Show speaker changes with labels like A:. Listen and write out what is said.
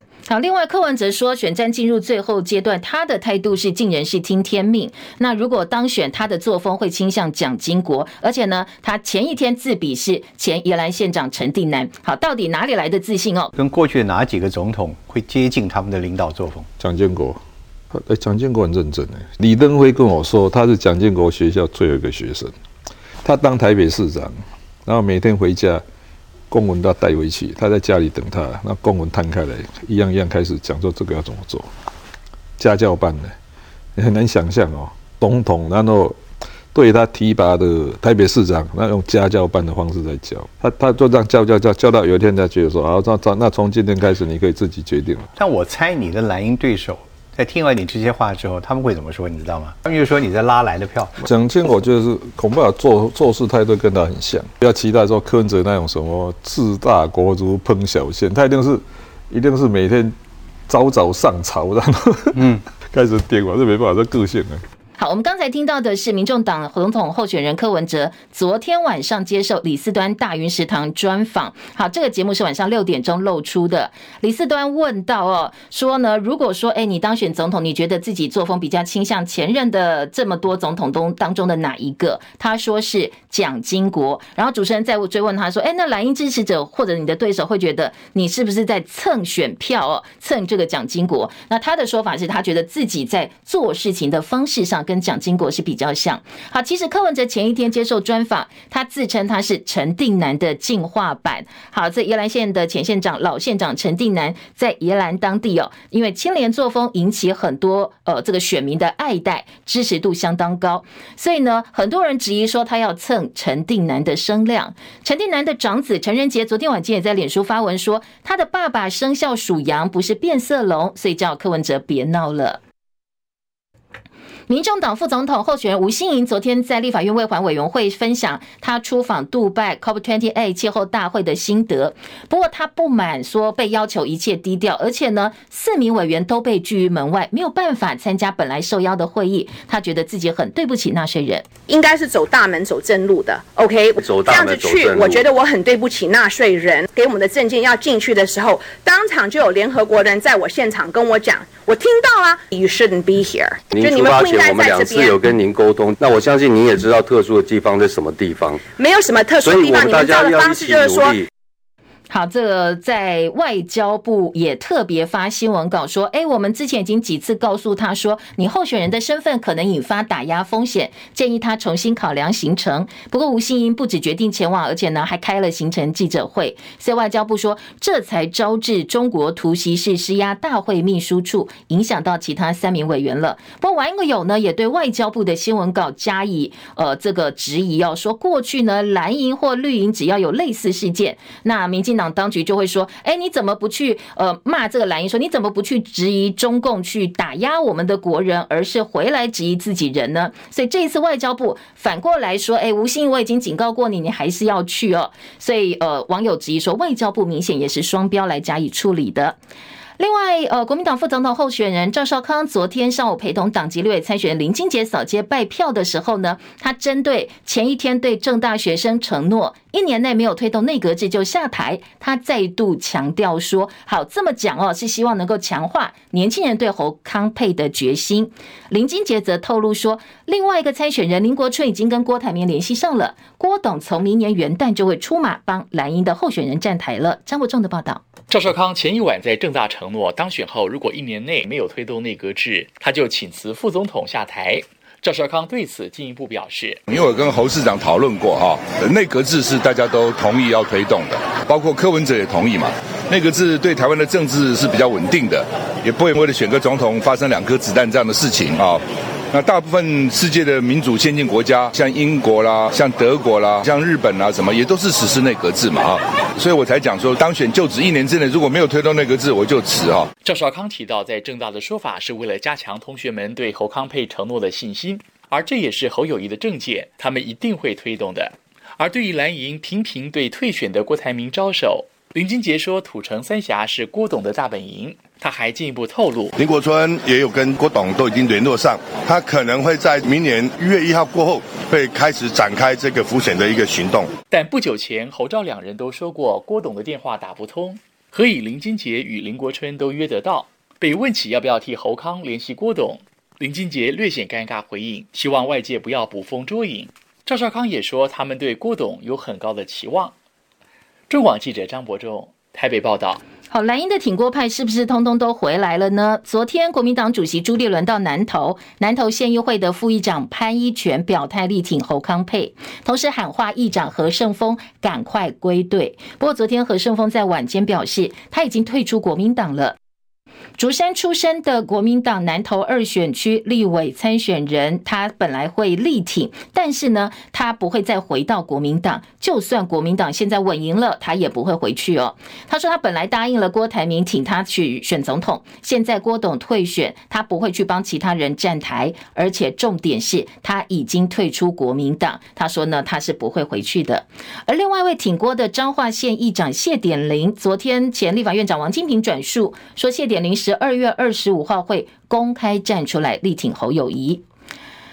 A: 好，另外柯文哲说，选战进入最后阶段，他的态度是尽人事听天命。那如果当选，他的作风会倾向蒋经国，而且呢，他前一天自比是前宜兰县长陈定南。好，到底哪里来的自信哦？
B: 跟过去的哪几个总统会接近他们的领导作风？
C: 蒋经国，哎，蒋经国很认真哎。李登辉跟我说，他是蒋经国学校最后一个学生，他当台北市长。然后每天回家，公文都要带回去。他在家里等他，那公文摊开来，一样一样开始讲说这个要怎么做。家教班的，你很难想象哦。总统然后对他提拔的台北市长，那用家教班的方式在教他，他就这样教教教教到有一天他觉得说啊，那那从今天开始你可以自己决定了。
B: 但我猜你的蓝营对手。在听完你这些话之后，他们会怎么说？你知道吗？他们就说你在拉来的票。
C: 蒋经国就是恐怕做做事态度跟他很像，不要期待说柯文哲那种什么治大国如烹小鲜，他一定是一定是每天早早上朝，然后嗯 开始点我是没办法，这个性啊。
A: 好，我们刚才听到的是民众党总统候选人柯文哲昨天晚上接受李四端大云食堂专访。好，这个节目是晚上六点钟露出的。李四端问到哦，说呢，如果说哎，你当选总统，你觉得自己作风比较倾向前任的这么多总统中当中的哪一个？他说是蒋经国。然后主持人再追问他说，哎，那蓝营支持者或者你的对手会觉得你是不是在蹭选票哦，蹭这个蒋经国？那他的说法是他觉得自己在做事情的方式上。跟蒋经国是比较像。好，其实柯文哲前一天接受专访，他自称他是陈定南的进化版。好，在宜兰县的前县长、老县长陈定南，在宜兰当地哦，因为清廉作风引起很多呃这个选民的爱戴，支持度相当高。所以呢，很多人质疑说他要蹭陈定南的声量。陈定南的长子陈仁杰昨天晚间也在脸书发文说，他的爸爸生肖属羊，不是变色龙，所以叫柯文哲别闹了。民众党副总统候选人吴欣盈昨天在立法院卫环委员会分享他出访杜拜 COP28 气候大会的心得。不过他不满说被要求一切低调，而且呢，四名委员都被拒于门外，没有办法参加本来受邀的会议。他觉得自己很对不起纳税人，
D: 应该是走大门走正路的。OK，
E: 走大门走正路。
D: 这样子去，我觉得我很对不起纳税人。给我们的证件要进去的时候，当场就有联合国人在我现场跟我讲，我听到啊，You shouldn't be here。就你们不应该。
E: 我们两次有跟您沟通，那我相信您也知道特殊的地方在什么地方。
D: 没有什么特殊的地方，你们照的方式就是说。
A: 好，这个在外交部也特别发新闻稿说，哎，我们之前已经几次告诉他说，你候选人的身份可能引发打压风险，建议他重新考量行程。不过吴欣盈不止决定前往，而且呢还开了行程记者会。所以外交部说，这才招致中国突袭式施压大会秘书处，影响到其他三名委员了。不过网友呢也对外交部的新闻稿加以呃这个质疑哦，说过去呢蓝营或绿营只要有类似事件，那民进党当局就会说：“哎，你怎么不去呃骂这个蓝营？说你怎么不去质疑中共去打压我们的国人，而是回来质疑自己人呢？”所以这一次外交部反过来说：“哎，吴欣盈，我已经警告过你，你还是要去哦。”所以呃，网友质疑说，外交部明显也是双标来加以处理的。另外，呃，国民党副总统候选人赵少康昨天上午陪同党籍立委参选人林金杰扫街拜票的时候呢，他针对前一天对政大学生承诺一年内没有推动内阁制就下台，他再度强调说：“好，这么讲哦，是希望能够强化年轻人对侯康配的决心。”林金杰则透露说，另外一个参选人林国春已经跟郭台铭联系上了，郭董从明年元旦就会出马帮蓝营的候选人站台了。张国仲的报道。
F: 赵少康前一晚在正大承诺，当选后如果一年内没有推动内阁制，他就请辞副总统下台。赵少康对此进一步表示：“
G: 因为我跟侯市长讨论过哈，内阁制是大家都同意要推动的，包括柯文哲也同意嘛。内阁制对台湾的政治是比较稳定的，也不会为了选个总统发生两颗子弹这样的事情啊。那大部分世界的民主先进国家，像英国啦、像德国啦、像日本啦，什么也都是实施内阁制嘛啊。所以我才讲说，当选就职一年之内如果没有推动内阁制，我就辞啊。”
F: 赵少康提到，在政大的说法是为了加强同学们对侯康配承诺的信心。而这也是侯友宜的政见，他们一定会推动的。而对于蓝营频频对退选的郭台铭招手，林金杰说土城三峡是郭董的大本营。他还进一步透露，
H: 林国春也有跟郭董都已经联络上，他可能会在明年一月一号过后会开始展开这个浮选的一个行动。
F: 但不久前侯赵两人都说过郭董的电话打不通，何以林金杰与林国春都约得到？被问起要不要替侯康联系郭董？林金杰略显尴尬回应，希望外界不要捕风捉影。赵少康也说，他们对郭董有很高的期望。中广记者张伯仲台北报道。
A: 好，蓝营的挺郭派是不是通通都回来了呢？昨天国民党主席朱立伦到南投，南投县议会的副议长潘一权表态力挺侯康配，同时喊话议长何胜峰赶快归队。不过昨天何胜峰在晚间表示，他已经退出国民党了。竹山出身的国民党南投二选区立委参选人，他本来会力挺，但是呢，他不会再回到国民党。就算国民党现在稳赢了，他也不会回去哦。他说他本来答应了郭台铭挺他去选总统，现在郭董退选，他不会去帮其他人站台，而且重点是他已经退出国民党。他说呢，他是不会回去的。而另外一位挺郭的彰化县议长谢典林，昨天前立法院长王金平转述说，谢典林。十二月二十五号会公开站出来力挺侯友宜，